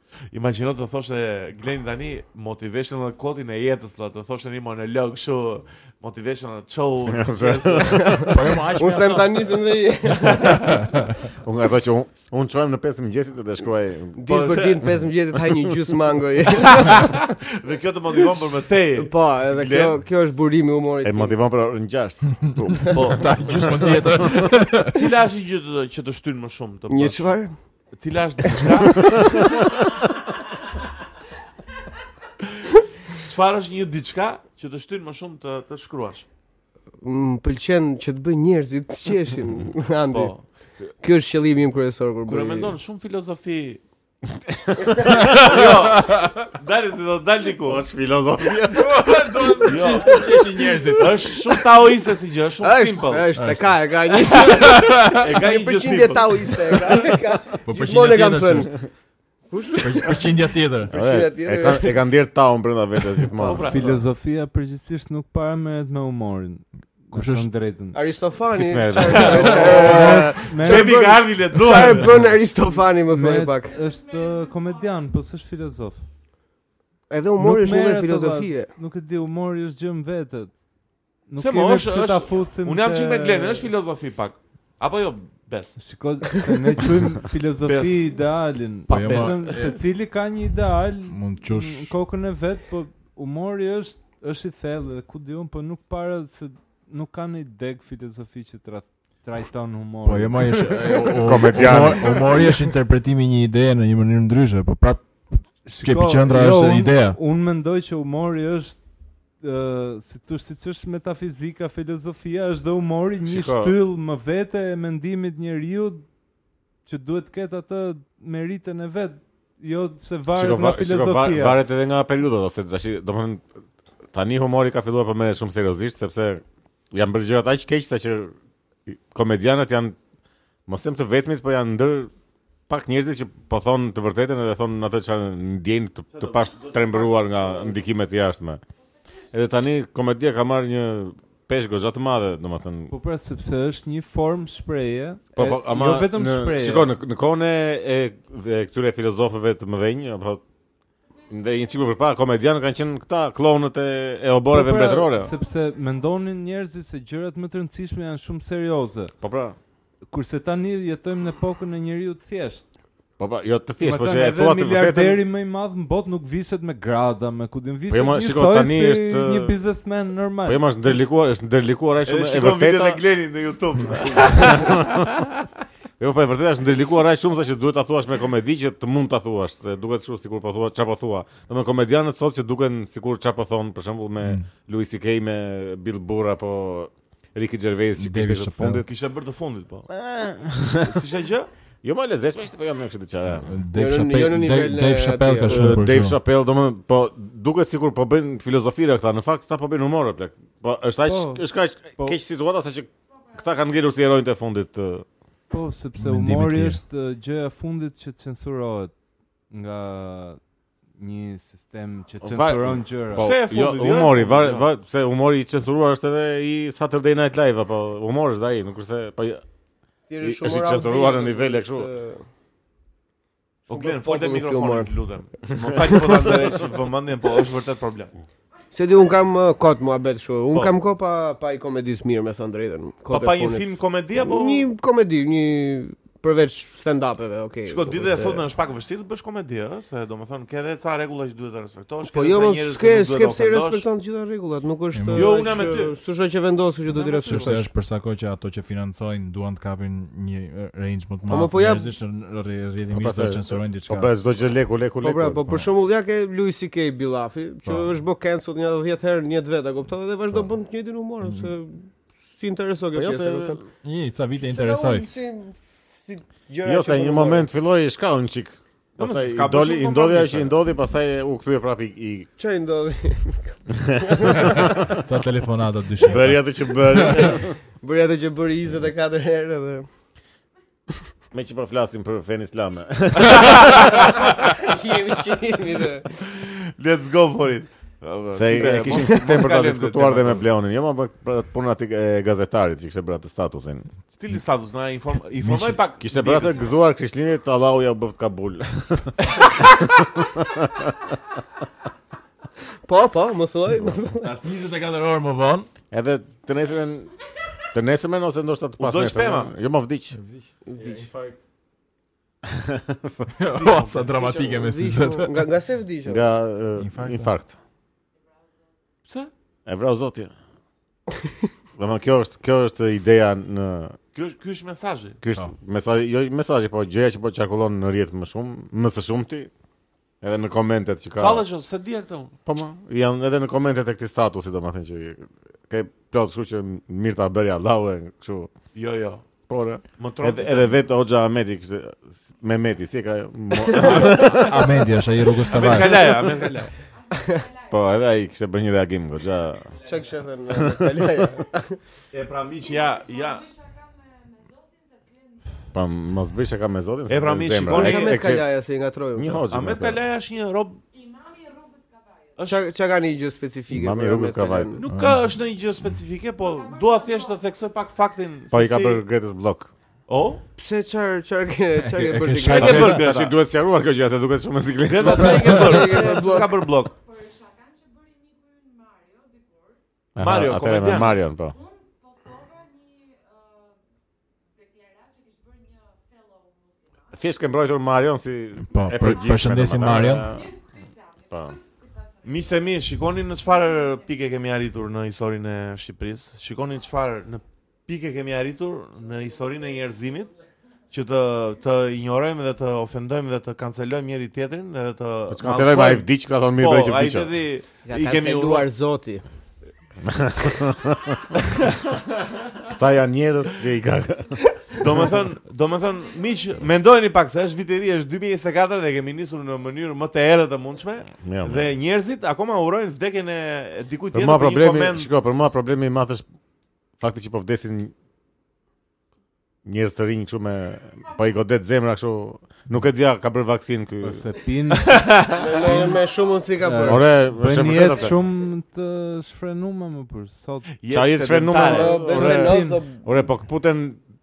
Imagjino të thoshte Gleni tani motivational kotin e jetës, la, të thoshte një monolog kështu motivational show. Po jo, aq. unë them ta nisim dhe i- Unë nga thotë që unë- unë çojmë në 5 mëngjesit dhe të shkruaj. ditë për Po, se- ditë 5 mëngjesit haj një gjysmë mangoj. dhe kjo të motivon për më tej. po, edhe kjo kjo është burimi i humorit. E tim. motivon për orën 6. Po, Ta gjysmë tjetër. cila është gjë të- që të shtyn më shumë të Një bësh? çfarë? Cila është diçka? Çfarë është një diçka që të shtyn më shumë të të shkruash? Më pëlqen që të bëj njerëzit të qeshin, Andi. Po. Kjo është qëllimi im kryesor kur bëj. Kur e mendon shumë filozofi. jo. Dali si do dal diku. Po, është filozofia. Jo, Çeshin njerëzit. është shumë taoiste si gjë, është shumë Është, simple. është, e ka, e ka një E ka një gjë 100% simple. taoiste, e ka. e ka. Po Gjithmonë e kam thënë. Kush? Përqindja tjetër. Përshtypja E tjetër. kanë e kanë ndier taun brenda vetes Po, gjithmonë. pra. Filozofia përgjithsisht nuk para merret me humorin. Kush Me është- thënë drejtën? Aristofani. Si s'merret. çfarë- çfarë- Merret- Çebi ka ardhi lexuar. Çfarë bën Aristofani më thuaj merret- pak? Është komedian, po s'është filozof. Edhe Nuk humori është një merret, lloj filozofie. Nuk e di, humori është gjë në vetë. Nuk Se mo, kemi është- pse ta është- fusim. Unë jam te- çik me Glenën, është filozofi pak. Apo jo, bes. Shiko, se ne quajmë filozofi Pes. idealin. Pa Po, pes. vetëm jo, E- Secili ka një ideal Mund të në Mm, qush kokën e vet, po humori është është i thellë dhe ku diun, po nuk para se nuk kanë i deg filozofi që tra, trajton humorin. Po jo më është o- o- Komedian. humor- Humori është interpretimi i një ideje në një mënyrë ndryshe, po prap që epiqendra është jo, unë- ideja. Unë mendoj që humori është ë si tu siç është metafizika, filozofia, është dhe humori një Shiko. shtyllë më vete e mendimit njeriu që duhet të ketë atë meritën e vet, jo se varet nga va- va- filozofia. varet edhe nga periudha ose tash, domethënë tani humori ka filluar për merret shumë seriozisht sepse janë bërë gjërat aq keq sa që komedianët janë mos them të vetmit, po janë ndër pak njerëzit që po thonë të vërtetën edhe thonë atë çfarë ndjejnë të, të pash trembëruar nga ndikimet e jashtme. Edhe tani komedia ka marrë një peshë goxha të madhe, domethënë Po pra sepse është një formë shpreje, Po, e- po, ama jo vetëm në, shpreje. Shiko, në, në kohën e, e- e këtyre filozofëve të mëdhenj, apo ndë një çimë përpara komedianë kanë qenë këta klonët e, e Po oboreve pra, mbretërore. Sepse mendonin njerëzit se gjërat më të rëndësishme janë shumë serioze, Po pra, kurse tani jetojmë në epokën e njeriu të thjeshtë. po pra, jo të thjesht, Po po thënë, që e edhe thua të miliarderi vërtetën. më i madh në botë nuk viset me grada, me ku din viset. Po jo, ma, njësoj shiko, tani si është- një biznesmen normal. Po jema është ndërlikuar, është ndërlikuar ai Edhe shumë e shikon videot vërteta. e Glenit në YouTube. Jo, po e vërteta është ndërlikuar ai shumë sa që duhet ta thuash me komedi që të mund ta thuash, se duket kështu sikur po thua çfarë po thua. Domethënë komedianët Mm. sot që duken sikur çfarë po thon, për shembull me Louis CK, me Bill Burr apo Ricky Gervais që kishte David këtë të Chappelle. fundit. Kishte bërë të fundit po. Eh. Si ishte gjë? Jo më lezeshme ishte po jam në kështu diçka. Dave Jo, në- jo Chappelle, Dave, në nivel, Dave e, Chappelle ka atje, shumë për Dave kështu. Chappelle domethënë po duket sikur po bëjnë filozofira këta, në fakt këta po bëjnë humor o plak. Po është aq Po, është kaq po. keq situata sa që këta kanë ngelur si heronjtë e fundit. ë. Po, sepse Mendimi humori tjerë. është uh, gjëja e fundit që censurohet nga një sistem që Va- censuron gjëra. Po, Pse e jo, fundit, jo e humori, fundit, var, jo. var, se humori i censuruar është edhe i Saturday Night Live apo humori është ai, nuk është se po I- është i censuruar në nivele kështu. Po Shumë Glen, po- fol te popull si humor. mikrofonin, të lutem. Më fal po ta ndërresh vëmendjen, po është vërtet problem. Se di un kam uh, kot muhabet kështu. Un Po. kam ko pa pa i komedis mirë me thënë drejtën. Po Kohët e pa një funit. film po- komedi apo Një komedi, një përveç stand-upeve, okay. Shiko, domethënë ditët e se- sotme është pak vështirë të bësh komedi, ëh, se domethënë ke edhe ca rregulla që duhet të respektosh, Po ke jo, edhe më ca njerëz që s'ke nuk duhet të s'ke pse i ofendosh. respekton të gjitha rregullat, nuk është Jo, Jo, aq, unë jam me ty. uh, S'është që vendosë që do Unë t'i jam me ty. Sepse respektosh. është për sa kohë që ato që financojnë duan të kapin një eh, range më të Po, madh. më po jap- njerëzish në rrë- Po, pra, rrjedhimisht se- të censurojnë Po diçka. bëhet çdo gjë leku, leku, Po leku. pra, po po. për shembull ja ke Louis CK Billafi, që Po. është bë cancel një 10 herë, një 10 vetë, e kupton? Dhe vazhdo bën të njëjtin humor, se si intereso kjo Po jo pjesë, se e kupton? Një, ca vite Se interesoj. unë Si si gjëra jo që se po një ndodhin. moment filloi shkau një çik. Jo, mos, Pastaj s'ka i doli, bërë i shumë ndodhi ajo kompromis, që i e. ndodhi, pastaj u kthye prapë i, i Çe ndodhi? Ca telefonata dyshim. bëri atë që bëri. Bëri atë që bëri 24 herë edhe Me që po flasim për fen islame. jemi që jemi dhe. Let's go for it. Se po, Si be, e kishin mos- sistem mos ka për ta lëndë diskutuar tema dhe me këtu. Bleonin. Jo, më për punën atë e gazetarit që kishte bërë atë statusin. Cili status na inform informoj pak. Kishte bërë atë ditës. gëzuar Krishtinit, Allahu ja u bëft Kabul. Po, po, më thuaj. më thuaj. As 24 orë më vonë. Edhe të nesërmen të nesërmen ose ndoshta të U pas doj nesërmen. Jo, më vdiq. O, sa dramatike me si Vdiqu, Nga nga se vdiqu. Nga e, Infarkt. infarkt. Pse? E vrau zotja. Domthon kjo është kjo është ideja në Ky është ky është mesazhi. ky është mesazhi, jo mesazhi, po gjëja që po qarkullon në rrjet më shumë, më së shumti. Edhe në komentet që Pra. ka. Tallësh se di këtë unë. Po më, janë edhe në komentet e këtij statusi domethënë që ke plot kështu që mirë ta bëri Allahu e kështu. Jo, jo. Por e, Më tron. edhe edhe vetë Hoxha Ahmeti kishte Mehmeti si e ka mo- Amendi është ai rrugës Me Kavajës. kalaja, me kalaja. po edhe ai kishte bërë një reagim goxha. Çka kishe thënë? e, Kalaja? E pra miq, ja, ja. Po mos bëj shaka me Zotin. E, se pra, me mi, zemra. shikoni E- që e- Ahmet e- Kalaja se i ngatroi. Një Hoxha. Ahmet Kalaja është një rob Çka çka ka një gjë specifike? Mami për Rrugës Ahmet ka Kalajan? vajtë. Nuk ka është ndonjë gjë specifike, po dua thjesht të theksoj pak faktin Po se i ka si- bërë Gretës blok. O, Pse çfar çfar ke çfarë ke E ke bërë ti? shajtë. Greta? ke bërë, Greta? Tash i duhet sqaruar kjo gjë se duket shumë e siklet. Greta çfarë i ke bërë? Ke bërë blok. Ka bërë blok. Aha, Mario, atëherë me komedian. Marion po. Thjesht ke mbrojtur Marion si Po, e për- përgjithshme, përshëndesim domethënë. Marion. Po. Miqtë e mi, shikoni në çfarë pike kemi arritur në historinë e Shqipërisë. Shikoni çfarë në pike kemi arritur në historinë e njerëzimit që të të ignorojmë dhe të ofendojmë dhe të kancelojmë njëri tjetrin edhe të Po çka se rrejmë ai vdiq ka thonë mirë bëj që po, ai vdiq. tjetri Ja i ka kemi celuar uar. Zoti. Këta janë njerëz që i ka. Domethën, domethën miq, mendojeni pak se është viti i ri, është 2024 dhe kemi nisur në mënyrë më të errët të mundshme Mirë. dhe njerëzit akoma urojnë vdekjen e dikujt Për tjetër mua për një Po, problemi, koment. shiko, për mua problemi i madh është fakti që po vdesin njerëz të rinj kështu me po i godet zemra kështu. Nuk e dia ka bërë vaksin ky. Po se pin Me- Me shumë si ka bërë. Ore, bën është një vërtet. jetë Po, atë. shumë të shfrenume më për sot. Qa jetë shfrenume, sedentare. o, Po, Besoj Ore. në do Ore, po kputen